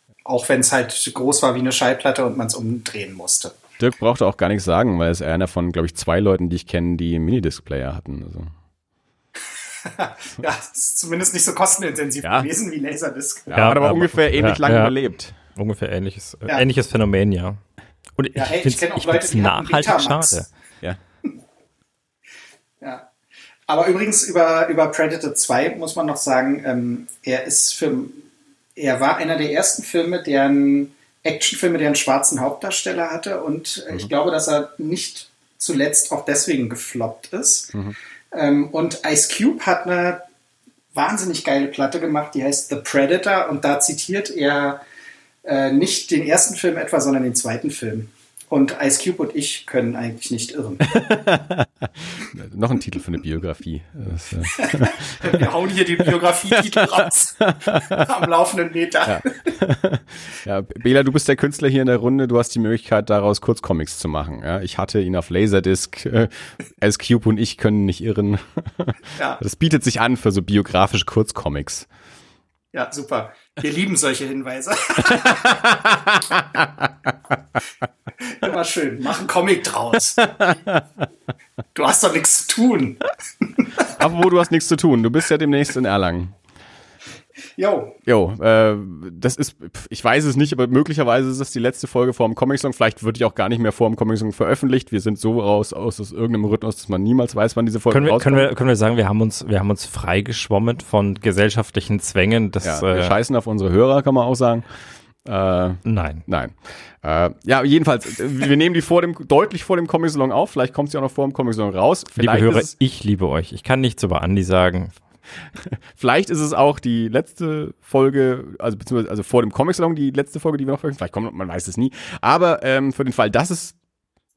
auch wenn es halt groß war wie eine Schallplatte und man es umdrehen musste. Dirk brauchte auch gar nichts sagen, weil es einer von, glaube ich, zwei Leuten, die ich kenne, die Minidisc-Player hatten. Also. ja, ist zumindest nicht so kostenintensiv ja. gewesen wie Laserdisc. Ja, ja hat aber, aber ungefähr ähnlich ja, lange überlebt. Ungefähr ähnliches, äh, ähnliches Phänomen, ja. Und ich, hey, ich finde es nachhaltig schade. Ja. ja. Aber übrigens über, über Predator 2 muss man noch sagen, ähm, er ist für, er war einer der ersten Filme, deren Actionfilme, der einen schwarzen Hauptdarsteller hatte und mhm. ich glaube, dass er nicht zuletzt auch deswegen gefloppt ist. Mhm. Ähm, und Ice Cube hat eine wahnsinnig geile Platte gemacht, die heißt The Predator und da zitiert er äh, nicht den ersten Film etwa, sondern den zweiten Film. Und Ice Cube und ich können eigentlich nicht irren. Noch ein Titel für eine Biografie. Äh Wir hauen hier die Biografie-Titel raus. Am laufenden Meter. Ja. ja, Bela, du bist der Künstler hier in der Runde. Du hast die Möglichkeit, daraus Kurzcomics zu machen. Ja, ich hatte ihn auf Laserdisc. Äh, Ice Cube und ich können nicht irren. Ja. Das bietet sich an für so biografische Kurzcomics. Ja, super. Wir lieben solche Hinweise. Immer schön. Mach einen Comic draus. Du hast doch nichts zu tun. Aber wo du hast nichts zu tun. Du bist ja demnächst in Erlangen. Jo. Jo, äh, das ist, ich weiß es nicht, aber möglicherweise ist es die letzte Folge vor dem Comic Song. Vielleicht wird die auch gar nicht mehr vor dem Comic Song veröffentlicht. Wir sind so raus aus, aus irgendeinem Rhythmus, dass man niemals weiß, wann diese Folge können wir, rauskommt. Können wir, können wir sagen, wir haben uns, wir haben uns freigeschwommen von gesellschaftlichen Zwängen. Das, ja, wir äh, scheißen auf unsere Hörer, kann man auch sagen. Äh, nein. Nein. Äh, ja, jedenfalls, wir nehmen die vor dem, deutlich vor dem Comic Salon auf. Vielleicht kommt sie auch noch vor dem Comic Salon raus. Vielleicht liebe Hörer, ich liebe euch. Ich kann nichts über Andi sagen. Vielleicht ist es auch die letzte Folge, also beziehungsweise also vor dem Comic Salon die letzte Folge, die wir noch veröffentlichen. Vielleicht kommt, man weiß es nie. Aber ähm, für den Fall, dass es